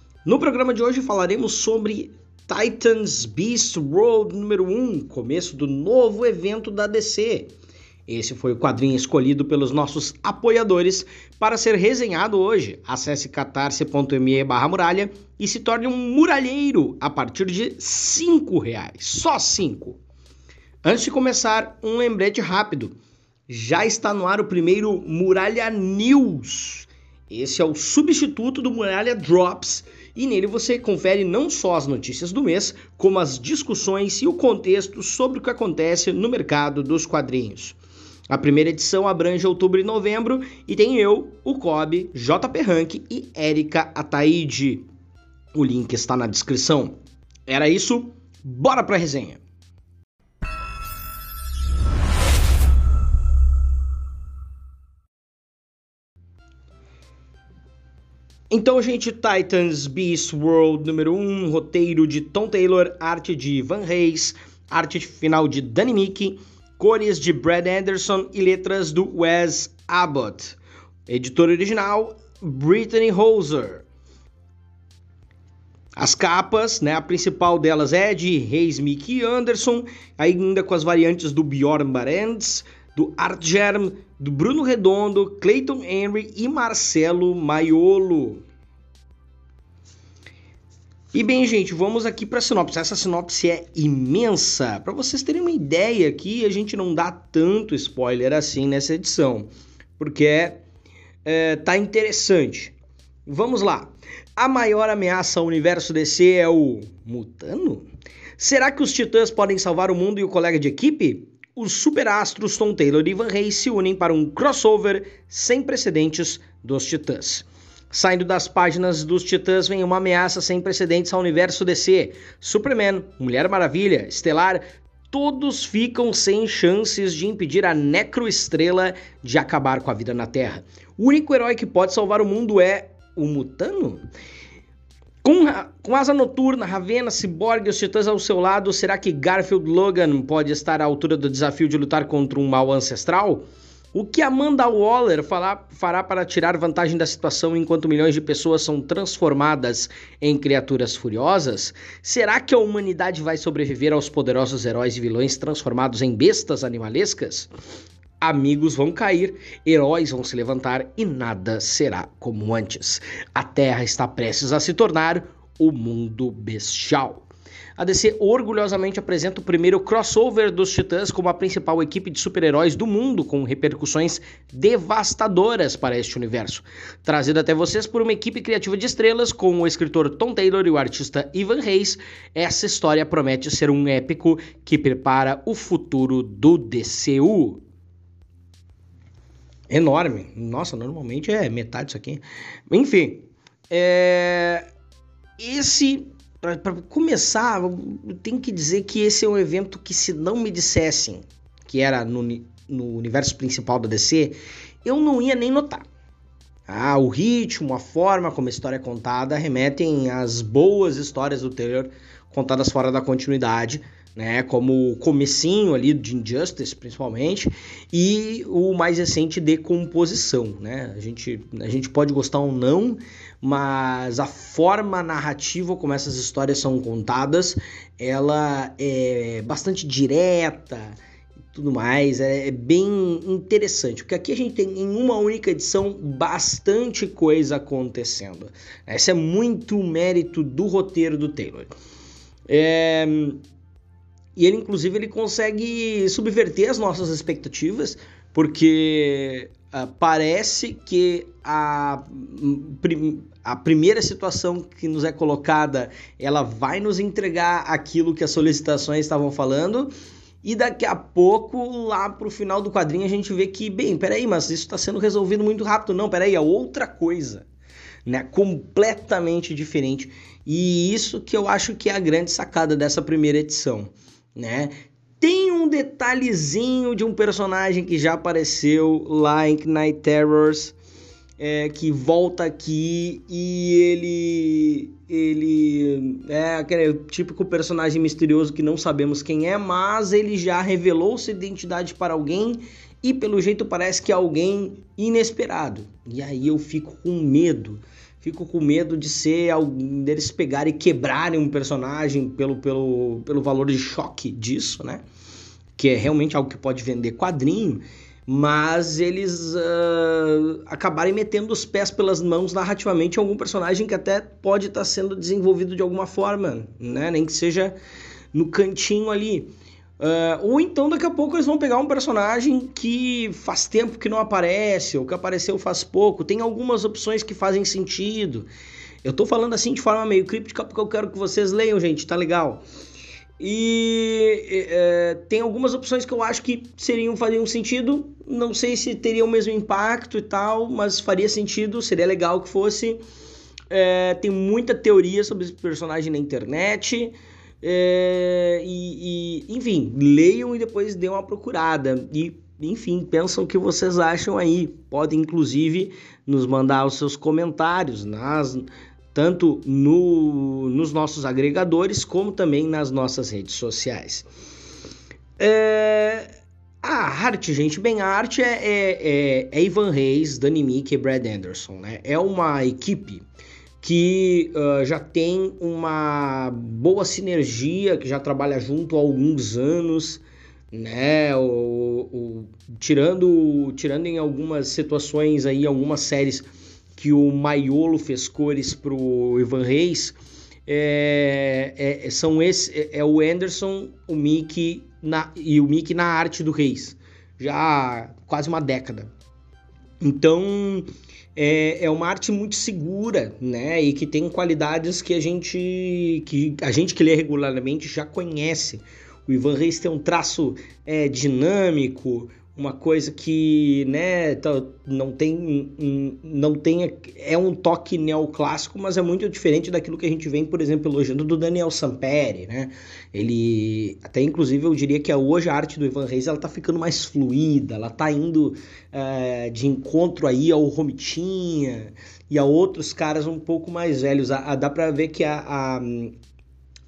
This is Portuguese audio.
No programa de hoje falaremos sobre Titans Beast World número 1, começo do novo evento da DC. Esse foi o quadrinho escolhido pelos nossos apoiadores para ser resenhado hoje. Acesse catarse.me barra muralha e se torne um muralheiro a partir de cinco reais. Só cinco. Antes de começar, um lembrete rápido. Já está no ar o primeiro Muralha News. Esse é o substituto do Muralha Drops e nele você confere não só as notícias do mês, como as discussões e o contexto sobre o que acontece no mercado dos quadrinhos. A primeira edição abrange outubro e novembro e tem eu, o Kobe, JP Rank e Erika Ataide. O link está na descrição. Era isso, bora pra resenha! Então, gente, Titans Beast World número 1, roteiro de Tom Taylor, arte de Van Reis, arte final de Danny Mickey, cores de Brad Anderson e letras do Wes Abbott. Editor original, Brittany Hoser. As capas, né, a principal delas é de Reis Mickey Anderson, ainda com as variantes do Bjorn Barends, do Art Germ, do Bruno Redondo, Clayton Henry e Marcelo Maiolo. E bem, gente, vamos aqui para a sinopse. Essa sinopse é imensa. Para vocês terem uma ideia aqui, a gente não dá tanto spoiler assim nessa edição, porque é, tá interessante. Vamos lá. A maior ameaça ao universo DC é o Mutano? Será que os Titãs podem salvar o mundo e o colega de equipe? Os superastros Tom Taylor e Van Reis se unem para um crossover sem precedentes dos Titãs. Saindo das páginas dos Titãs vem uma ameaça sem precedentes ao universo DC. Superman, Mulher Maravilha, Estelar, todos ficam sem chances de impedir a Necroestrela de acabar com a vida na Terra. O único herói que pode salvar o mundo é o Mutano? Com, com Asa Noturna, Ravena, Cyborg e os Titãs ao seu lado, será que Garfield Logan pode estar à altura do desafio de lutar contra um mal ancestral? O que Amanda Waller fará para tirar vantagem da situação enquanto milhões de pessoas são transformadas em criaturas furiosas? Será que a humanidade vai sobreviver aos poderosos heróis e vilões transformados em bestas animalescas? Amigos vão cair, heróis vão se levantar e nada será como antes. A Terra está prestes a se tornar o mundo bestial a DC orgulhosamente apresenta o primeiro crossover dos Titãs como a principal equipe de super-heróis do mundo, com repercussões devastadoras para este universo. Trazido até vocês por uma equipe criativa de estrelas, com o escritor Tom Taylor e o artista Ivan Reis, essa história promete ser um épico que prepara o futuro do DCU enorme. Nossa, normalmente é metade disso aqui. Enfim, é... esse para começar, eu tenho que dizer que esse é um evento que, se não me dissessem que era no, no universo principal da DC, eu não ia nem notar. Ah, o ritmo, a forma como a história é contada remetem às boas histórias do Taylor contadas fora da continuidade, né? Como o comecinho ali de Injustice, principalmente, e o mais recente de composição, né? A gente, a gente pode gostar ou não, mas a forma narrativa como essas histórias são contadas, ela é bastante direta tudo mais, é, é bem interessante, porque aqui a gente tem em uma única edição bastante coisa acontecendo. Esse é muito mérito do roteiro do Taylor. É, e ele, inclusive, ele consegue subverter as nossas expectativas, porque uh, parece que a, a primeira situação que nos é colocada, ela vai nos entregar aquilo que as solicitações estavam falando, e daqui a pouco, lá pro final do quadrinho, a gente vê que, bem, peraí, mas isso está sendo resolvido muito rápido. Não, peraí, é outra coisa, né? Completamente diferente. E isso que eu acho que é a grande sacada dessa primeira edição né? Tem um detalhezinho de um personagem que já apareceu lá em Night Terrors, é, que volta aqui e ele ele é aquele típico personagem misterioso que não sabemos quem é, mas ele já revelou sua identidade para alguém e pelo jeito parece que é alguém inesperado. E aí eu fico com medo. Fico com medo de ser alguém deles pegarem e quebrarem um personagem pelo, pelo, pelo valor de choque disso, né? Que é realmente algo que pode vender quadrinho mas eles uh, acabarem metendo os pés pelas mãos narrativamente em algum personagem que até pode estar tá sendo desenvolvido de alguma forma, né? Nem que seja no cantinho ali. Uh, ou então daqui a pouco eles vão pegar um personagem que faz tempo que não aparece, ou que apareceu faz pouco. Tem algumas opções que fazem sentido. Eu tô falando assim de forma meio críptica porque eu quero que vocês leiam, gente, tá legal? E é, tem algumas opções que eu acho que seriam fariam sentido. Não sei se teria o mesmo impacto e tal, mas faria sentido, seria legal que fosse. É, tem muita teoria sobre esse personagem na internet. É, e, e, enfim, leiam e depois dêem uma procurada. E, enfim, pensam o que vocês acham aí. Podem, inclusive, nos mandar os seus comentários nas tanto no, nos nossos agregadores como também nas nossas redes sociais. É, a arte, gente, bem, a arte é, é, é, é Ivan Reis, Danny Meek e Brad Anderson, né? É uma equipe que uh, já tem uma boa sinergia, que já trabalha junto há alguns anos, né? O, o, tirando, tirando em algumas situações aí, algumas séries que o Maiolo fez cores pro Ivan Reis, é, é, são esse, é, é, o Anderson, o Mickey na, e o Mickey na arte do Reis, já há quase uma década. Então é, é uma arte muito segura, né? E que tem qualidades que a gente que a gente que lê regularmente já conhece. O Ivan Reis tem um traço é, dinâmico, uma coisa que né tá, não tem não tem é um toque neoclássico mas é muito diferente daquilo que a gente vem por exemplo elogiando do Daniel Samperi né? Ele até inclusive eu diria que hoje a arte do Ivan Reis ela tá ficando mais fluida ela tá indo é, de encontro aí ao Romitinha e a outros caras um pouco mais velhos. A, a, dá para ver que a,